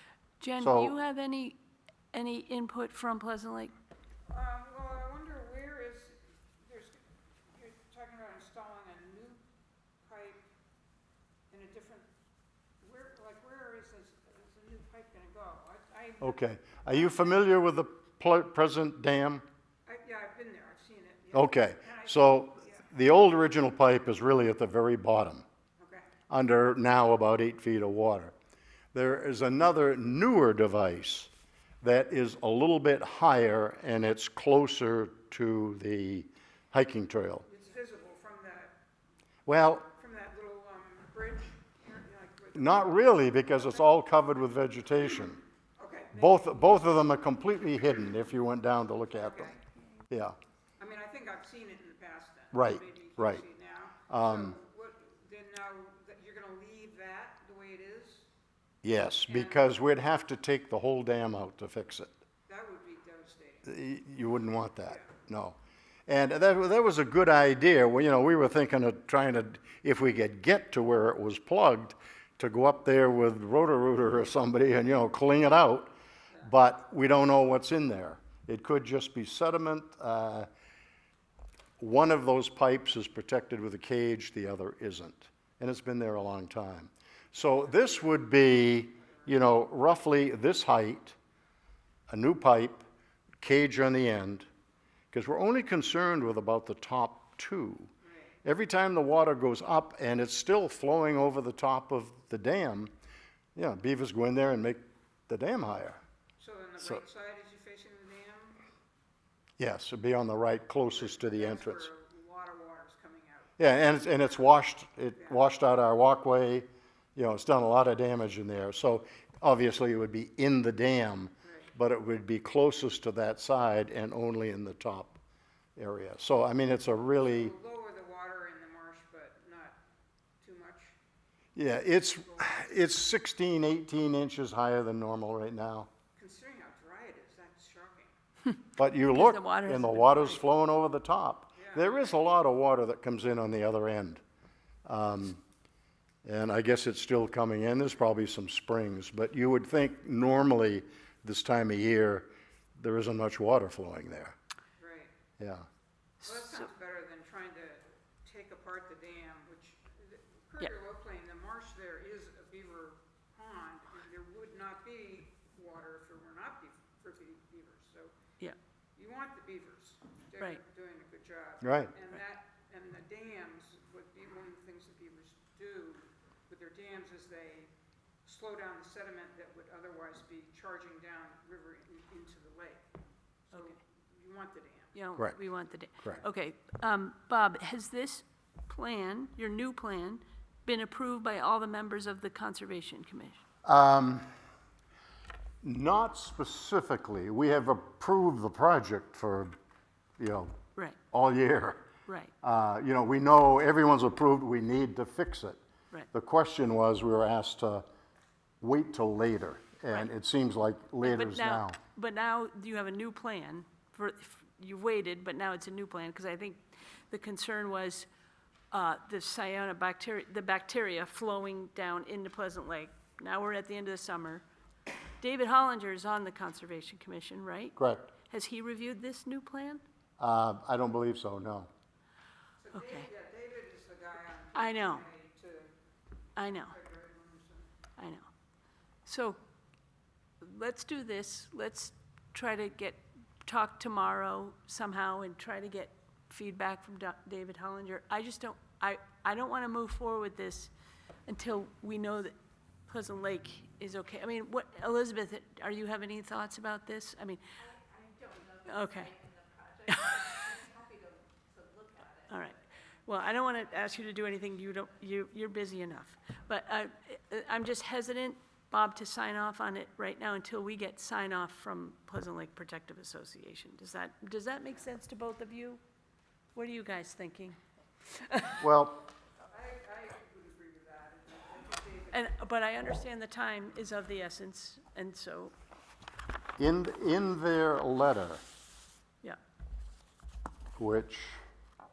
Jen, do so- you have any, any input from Pleasant Lake? Um, well, I wonder where is, there's, you're talking about installing a new pipe in a different, where, like, where is this, is the new pipe gonna go? I, I, Okay, are you familiar with the pl- present dam? I- yeah, I've been there, I've seen it, yeah, Okay, so the old original pipe is really at the very bottom, okay. under now about eight feet of water. There is another newer device that is a little bit higher, and it's closer to the hiking trail. It's visible from that, Well, from that little, um, bridge here, you know, like, with, not really, because it's all covered with vegetation. okay. Both, both of them are completely hidden if you went down to look at them. Yeah. I mean, I think I've seen it in the past then. Right, Maybe you can right. Um, see it now. So what, then now, that you're gonna leave that the way it is? Yes, because we'd have to take the whole dam out to fix it. That would be devastating. Y- You wouldn't want that, no. And that, wa- that was a good idea, well, you know, we were thinking of trying to, if we could get to where it was plugged, to go up there with Roto-Rooter or somebody and, you know, clean it out, but we don't know what's in there. It could just be sediment, uh, One of those pipes is protected with a cage, the other isn't. And it's been there a long time. So this would be, you know, roughly this height, a new pipe, cage on the end, because we're only concerned with about the top two. Every time the water goes up and it's still flowing over the top of the dam, yeah, beavers go in there and make the dam higher. So on the right side, as you're facing the dam? Yes, it'd be on the right, closest to the entrance. That's where a lot of water's coming out. Yeah, and it's, and it's washed, it washed out our walkway, you know, it's done a lot of damage in there. So obviously it would be in the dam, but it would be closest to that side and only in the top area. So, I mean, it's a really, It'll Lower the water in the marsh, but not too much. yeah, it's, it's 16, 18 inches higher than normal right now. Considering how dry it is, that's shocking. But you Because look the water and hasn't the been water's flowing over the top. Yeah. There is a lot of water that comes in on the other end. Um, And I guess it's still coming in. There's probably some springs, but you would think normally this time of year, there isn't much water flowing there. Right. Yeah. Well, that sounds better than trying to take apart the dam, which, the- Courier Low Plain, the marsh there is a beaver pond. and There would not be water if there were not be, for be- beavers, so Yeah, you want the beavers. They're Right. doing a good job. Right. And that, and the dams, would be one of the things that beavers do with their dams is they slow down the sediment that would otherwise be charging down river in- into the lake. So Okay. you want the dam. you know, Correct. we want the. da- Correct. Okay, um, Bob, has this plan, your new plan, been approved by all the members of the Conservation Commission? Um, Not specifically. We have approved the project for, you know, Right, all year. right, Uh, You know, we know everyone's approved, we need to fix it. Right. The question was, we were asked to wait till later, and Right. it seems like later But is now. now, but now you have a new plan for, you waited, but now it's a new plan, because I think the concern was uh, the cyanobacteria, the bacteria flowing down into Pleasant Lake. Now we're at the end of the summer. David Hollinger is on the Conservation Commission, right? Correct. Has he reviewed this new plan? Uh, I don't believe so, no. So David, Okay. yeah, David is the guy on. I know. PTA To, I know, I know. So let's do this. Let's try to get, talk tomorrow somehow and try to get feedback from Doc- David Hollinger. I just don't, I, I don't want to move forward with this until we know that Pleasant Lake is okay. I mean, what, Elizabeth, are you have any thoughts about this? I mean, I don't know the okay, site and the project, but I'm happy to, to look at it. all right. Well, I don't want to ask you to do anything you don't, you, you're busy enough. But I, I'm just hesitant, Bob, to sign off on it right now until we get sign off from Pleasant Lake Protective Association. Does that, does that make sense to both of you? What are you guys thinking? Well, I, I would agree with that. I think- I think David And, but I understand the time is of the essence, and so, in, in their letter, yeah, which